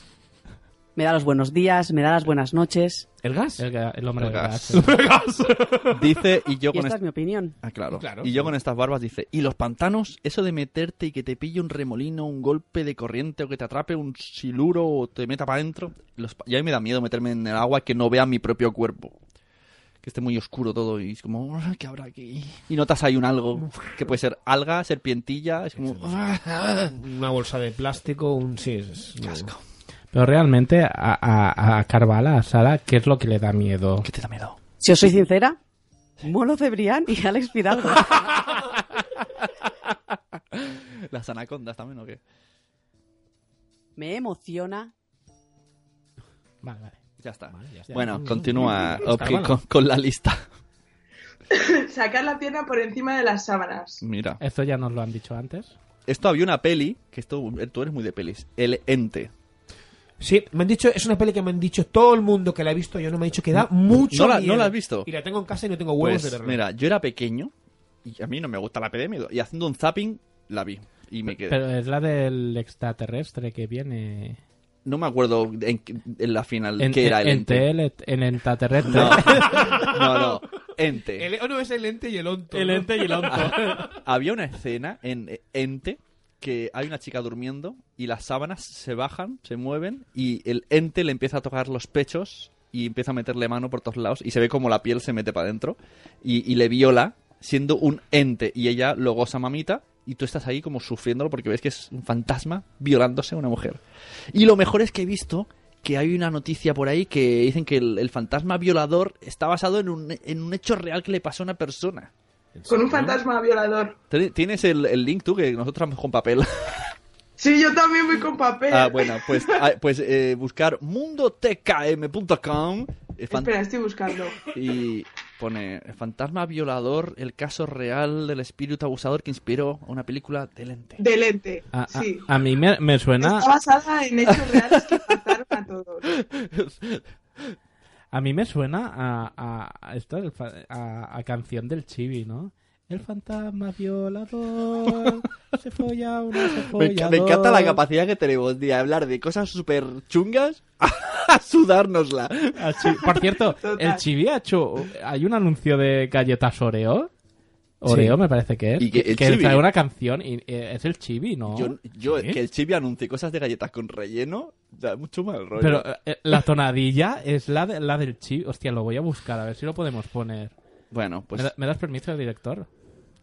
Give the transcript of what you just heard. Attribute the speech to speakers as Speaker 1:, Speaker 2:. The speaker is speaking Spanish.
Speaker 1: Me da los buenos días, me da las buenas noches.
Speaker 2: ¿El gas?
Speaker 3: El, ga- el hombre
Speaker 4: El
Speaker 3: del
Speaker 4: gas.
Speaker 3: gas.
Speaker 4: El hombre del gas. Dice, y yo
Speaker 1: Y
Speaker 4: con
Speaker 1: esta
Speaker 4: est-
Speaker 1: es mi opinión.
Speaker 4: Ah, claro.
Speaker 1: Claro.
Speaker 4: Y yo con estas barbas dice, ¿y los pantanos? Eso de meterte y que te pille un remolino, un golpe de corriente o que te atrape un siluro o te meta para adentro. Los... pa- Y a mí me da miedo meterme en el agua que no vea mi propio cuerpo. Que esté muy oscuro todo y es como, "Ah, ¿qué habrá aquí? Y notas hay un algo, que puede ser alga, serpientilla, es como... "Ah".
Speaker 2: Una bolsa de plástico, un... Sí, es... asco.
Speaker 3: Pero realmente a, a, a Carvala, a Sara, ¿qué es lo que le da miedo? ¿Qué
Speaker 4: te da miedo?
Speaker 1: Si os soy sincera, Molo Cebrián y Alex Fidalgo.
Speaker 4: Las anacondas también, ¿o qué?
Speaker 1: Me emociona.
Speaker 3: Vale, vale.
Speaker 4: Ya está.
Speaker 1: está.
Speaker 4: Bueno, continúa
Speaker 1: Está
Speaker 4: Oki,
Speaker 1: bueno.
Speaker 4: con, con la lista.
Speaker 5: Sacar la pierna por encima de las sábanas.
Speaker 4: Mira.
Speaker 3: Esto ya nos lo han dicho antes.
Speaker 4: Esto había una peli, que esto, tú eres muy de pelis, El Ente.
Speaker 2: Sí, me han dicho, es una peli que me han dicho todo el mundo que la ha visto, yo no me ha dicho que da mucho
Speaker 4: no la,
Speaker 2: miedo.
Speaker 4: ¿No la has visto?
Speaker 2: Y la tengo en casa y no tengo huevos
Speaker 4: Pues,
Speaker 2: de verla.
Speaker 4: Mira, yo era pequeño y a mí no me gusta la peli de miedo. Y haciendo un zapping la vi y me quedé.
Speaker 3: Pero eh, es la del extraterrestre que viene...
Speaker 4: No me acuerdo en, en la final
Speaker 3: En,
Speaker 4: qué era el
Speaker 3: en
Speaker 4: ente.
Speaker 3: TL, en extraterrestre.
Speaker 4: No, no, no, ente.
Speaker 2: El, oh, no, es el ente y el onto.
Speaker 3: El
Speaker 2: ¿no?
Speaker 3: ente y el onto.
Speaker 4: Había una escena en eh, Ente que hay una chica durmiendo y las sábanas se bajan, se mueven y el ente le empieza a tocar los pechos y empieza a meterle mano por todos lados y se ve como la piel se mete para adentro y, y le viola siendo un ente y ella lo goza mamita y tú estás ahí como sufriéndolo porque ves que es un fantasma violándose a una mujer. Y lo mejor es que he visto que hay una noticia por ahí que dicen que el, el fantasma violador está basado en un, en un hecho real que le pasó a una persona.
Speaker 5: Con un fantasma violador.
Speaker 4: Ten- Tienes el, el link tú que nosotros vamos con papel.
Speaker 5: Sí, yo también voy con papel.
Speaker 4: ah, bueno, pues, ah, pues eh, buscar mundotkm.com eh, fan-
Speaker 5: Espera, estoy buscando.
Speaker 4: y pone eh, Fantasma violador, el caso real del espíritu abusador que inspiró a una película de lente. Ah,
Speaker 5: De lente,
Speaker 3: A, a-
Speaker 5: sí.
Speaker 3: a mí me, me suena...
Speaker 5: Está basada en hechos reales que mataron a todos.
Speaker 3: A mí me suena a, a, a esto, el fa- a, a canción del Chibi, ¿no? El fantasma violador se folla una se
Speaker 4: Me, enca-
Speaker 3: folla
Speaker 4: me encanta
Speaker 3: dos.
Speaker 4: la capacidad que tenemos de hablar de cosas súper chungas a sudárnosla.
Speaker 3: A Chi- Ah, Por cierto, el Chibi ha hecho... Hay un anuncio de galletas Oreo. Oreo
Speaker 4: Sí.
Speaker 3: me parece que es.
Speaker 4: Y que el Chibi-
Speaker 3: trae una canción y eh, es el Chibi, ¿no?
Speaker 4: Yo, yo-
Speaker 3: ¿Sí?
Speaker 4: que el chibi anuncie cosas de galletas con relleno, da mucho mal rollo.
Speaker 3: Pero eh, la tonadilla es la, de- la del Chibi. Hostia, lo voy a buscar, a ver si lo podemos poner.
Speaker 4: Bueno, pues-
Speaker 3: ¿Me, da- me das permiso, director?